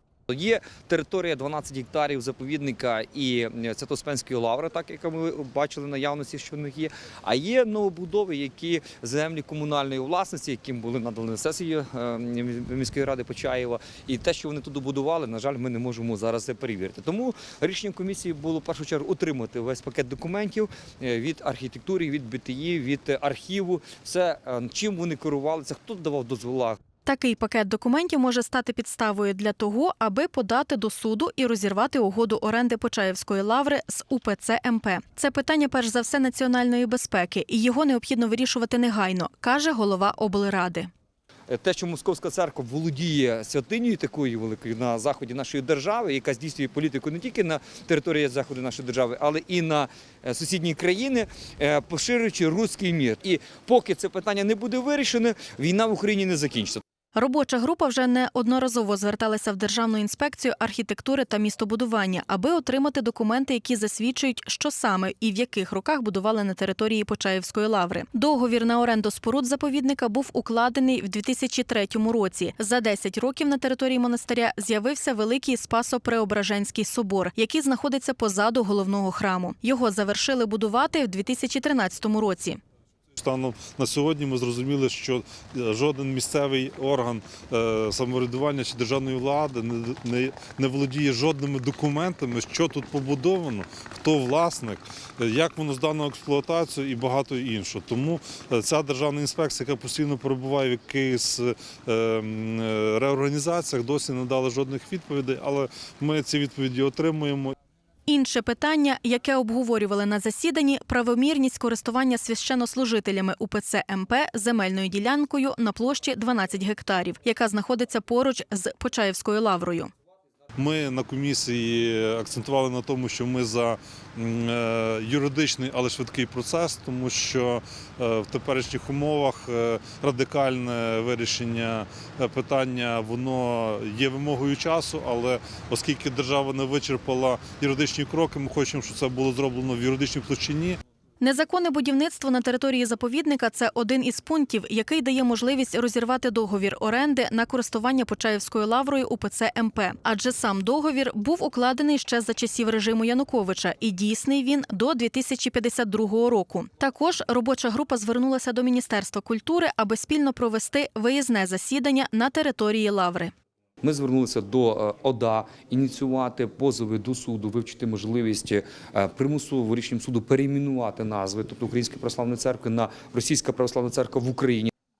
Є територія 12 гектарів заповідника і Святоспенської лаври, так як ми бачили наявності, що в них є. А є новобудови, які землі комунальної власності, яким були надані на сесії е, міської ради Почаєва. І те, що вони тут добудували, на жаль, ми не можемо зараз це перевірити. Тому рішенням комісії було в першу чергу утримати весь пакет документів е, від архітектури, від БТІ, від архіву. Все е, чим вони керувалися, хто давав дозвола, Такий пакет документів може стати підставою для того, аби подати до суду і розірвати угоду оренди Почаївської лаври з УПЦ МП. Це питання, перш за все, національної безпеки, і його необхідно вирішувати негайно, каже голова облради. Е, те, що Московська церква володіє святинею такою великою на заході нашої держави, яка здійснює політику не тільки на території заходу нашої держави, але і на е, сусідні країни, е, поширюючи руський мір. І поки це питання не буде вирішене, війна в Україні не закінчиться. Робоча група вже неодноразово зверталася в Державну інспекцію архітектури та містобудування, аби отримати документи, які засвідчують, що саме і в яких роках будували на території Почаївської лаври. Договір на оренду споруд заповідника був укладений в 2003 році. За 10 років на території монастиря з'явився великий Спасо-Преображенський собор, який знаходиться позаду головного храму. Його завершили будувати в 2013 році. Станом на сьогодні ми зрозуміли, що е, жоден місцевий орган е, самоврядування чи державної влади не, володіє жодними документами, що тут побудовано, хто власник, е, як воно здано експлуатацію і багато іншого. Тому ця державна інспекція, яка постійно перебуває в якихось реорганізаціях, досі не дала жодних відповідей, але ми ці відповіді отримуємо. Інше питання, яке обговорювали на засіданні, правомірність користування священнослужителями УПЦ МП земельною ділянкою на площі 12 гектарів, яка знаходиться поруч з Почаївською лаврою. Ми на комісії акцентували на тому, що ми за е, юридичний, але швидкий процес, тому що е, в теперішніх умовах е, радикальне вирішення питання воно є вимогою часу, але оскільки держава не вичерпала юридичні кроки, ми хочемо, щоб це було зроблено в юридичній площині. Незаконне будівництво на території заповідника це один із пунктів, який дає можливість розірвати договір оренди на користування Почаївською лаврою УПЦ МП. Адже сам договір був укладений ще за часів режиму Януковича, і дійсний він до 2052 року. Також робоча група звернулася до Міністерства культури, аби спільно провести виїзне засідання на території лаври. Ми звернулися до е, ОДА ініціювати позови до суду, вивчити можливість е, примусово рішенням суду перейменувати назви, тобто Української православної церкви на Російська православна церква в Україні.